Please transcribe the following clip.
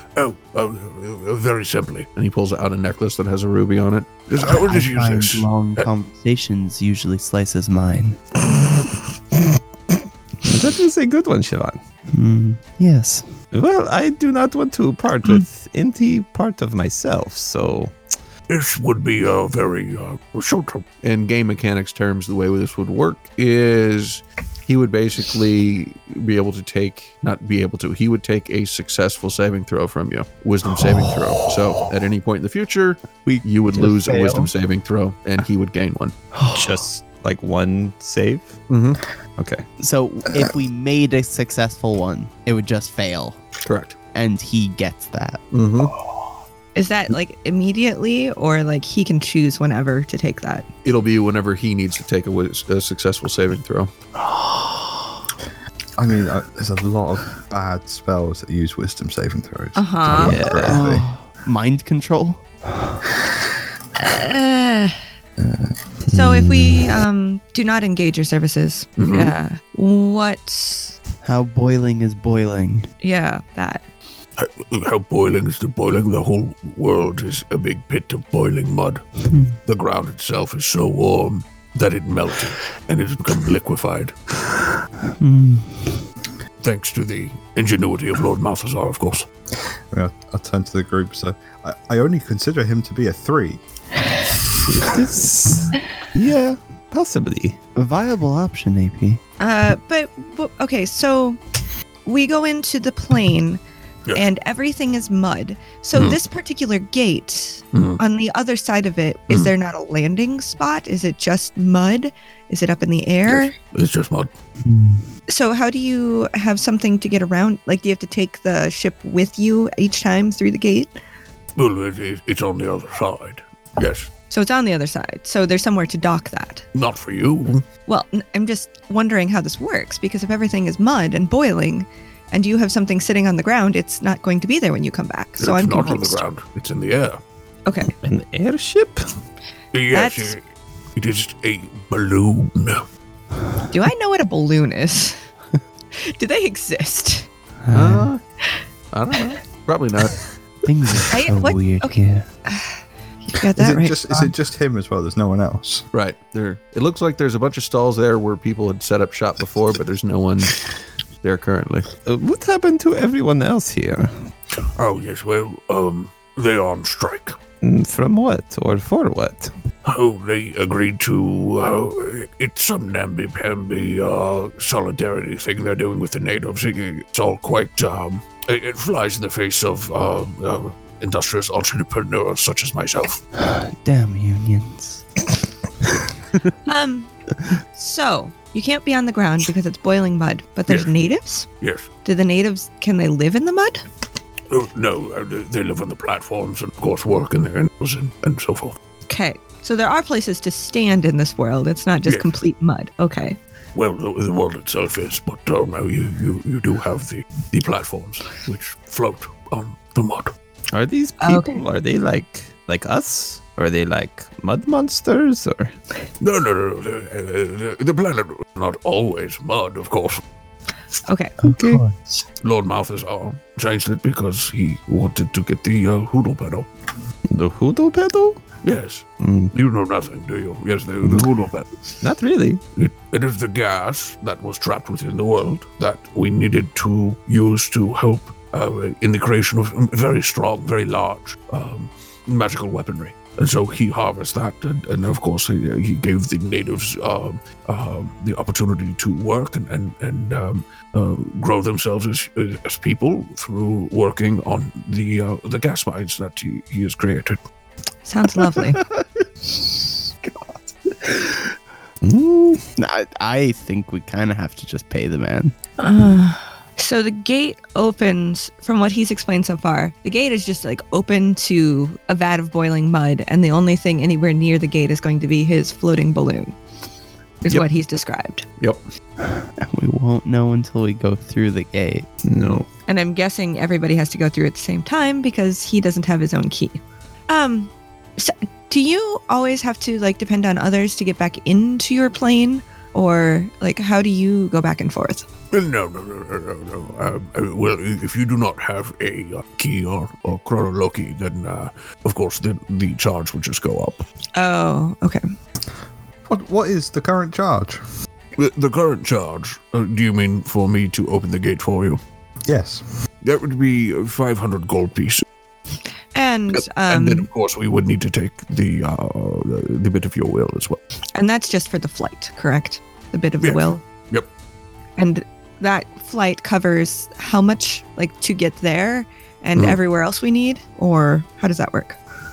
Oh, oh, oh, very simply. And he pulls out a necklace that has a ruby on it. Yes, I will just I use find this. Long conversations usually slices mine. That is a good one, Siobhan. Hmm, yes. Well, I do not want to part with any part of myself, so This would be a very uh, short term. in game mechanics terms, the way this would work is he would basically be able to take, not be able to, he would take a successful saving throw from you, wisdom saving throw. So at any point in the future, We you would just lose a fail. wisdom saving throw and he would gain one. just like one save. Mm-hmm. Okay, So if we made a successful one, it would just fail, Correct. and he gets that. Mm-hmm. Is that like immediately or like he can choose whenever to take that? It'll be whenever he needs to take a, wis- a successful saving throw. I mean, uh, there's a lot of bad spells that use wisdom saving throws. Uh huh. Uh-huh. Yeah. Correctly. Mind control. Uh, so if we um, do not engage your services, Mm-hmm. yeah, what? How boiling is boiling. Yeah, that. How boiling is the boiling? The whole world is a big pit of boiling mud. the ground itself is so warm that it melted and it's become liquefied. Thanks to the ingenuity of Lord Malthazar, of course. I mean, I, I turn to the group. So I, I only consider him to be a three. this, yeah, possibly. A viable option, AP. Uh, but w- okay, so we go into the plane, Yes. and everything is mud. So this particular gate, on the other side of it, is there not a landing spot? Is it just mud? Is it up in the air? It's just mud. So how do you have something to get around? Like, do you have to take the ship with you each time through the gate? Well, it, it, it's on the other side. Yes. So it's on the other side. So there's somewhere to dock that. Not for you. Well, n- I'm just wondering how this works because if everything is mud and boiling, and you have something sitting on the ground, it's not going to be there when you come back. So it's I'm not on the confused. ground. It's in the air. Okay. An airship? Yes, That's- it- it is a balloon. Do I know what a balloon is? do they exist? Uh, I don't know. Probably not. Things are I- so what- weird okay. here. You got Is that it right. just is it just him as well? There's no one else. Right. There it looks like there's a bunch of stalls there where people had set up shop before, but there's no one there currently. Uh, what happened to everyone else here? Oh, yes. Well, um, they're on strike. Mm, From what or for what? Oh, they agreed to. Uh, it's some namby-pamby uh, solidarity thing they're doing with the natives. It's all quite. Um, it, it flies in the face of uh, uh, industrious entrepreneurs such as myself. Damn unions. Um, so you can't be on the ground because it's boiling mud, but there's Yeah. natives. Yes. Do the natives can they live in the mud? Oh, no, uh, they they live on the platforms and, of course, work in their animals and, and so forth. Okay. So there are places to stand in this world. It's not just Yes. complete mud. Okay. Well, the, the world itself is, but uh, no, you, you, you do have the, the platforms which float on the mud. Are these people? Okay. Are they like like us? Are they like mud monsters or? No, no, no, no. The, the, the planet was not always mud, of course. Okay. Okay. Lord Malthazar changed it because he wanted to get the uh, hoodle pedal. The hoodoo pedal? Yes, Mm, you know nothing, do you? Yes, the, the hoodle pedal. not really. It, it is the gas that was trapped within the world that we needed to use to help uh, in the creation of very strong, very large um, magical weaponry. And so he harvests that, and, and of course he, he gave the natives um, um, the opportunity to work and and, and um, uh, grow themselves as, as people through working on the uh, the gas mines that he, he has created. Sounds lovely. Mm, I, I think we kind of have to just pay the man. Uh, so the gate opens from what he's explained so far. The gate is just like open to a vat of boiling mud, and the only thing anywhere near the gate is going to be his floating balloon. Is Yep. what he's described. And we won't know until we go through the gate. No. And I'm guessing everybody has to go through at the same time because he doesn't have his own key. Um, so do you always have to like depend on others to get back into your plane, or like how do you go back and forth? Well, No, no, no, no, no, no. Um, uh, well, i- if you do not have a uh, key or, or chronoloki, then uh, of course the, the charge would just go up. Oh, okay. What, what is the current charge? The, the current charge, uh, do you mean for me to open the gate for you? Yes. That would be uh, 500 gold pieces. And um, and then, of course, we would need to take the, uh, the, the bit of your will as well. and that's just for the flight, correct? The bit of the Yes. will. Yep. And that flight covers how much, like, to get there and Mhm. everywhere else we need, or how does that work?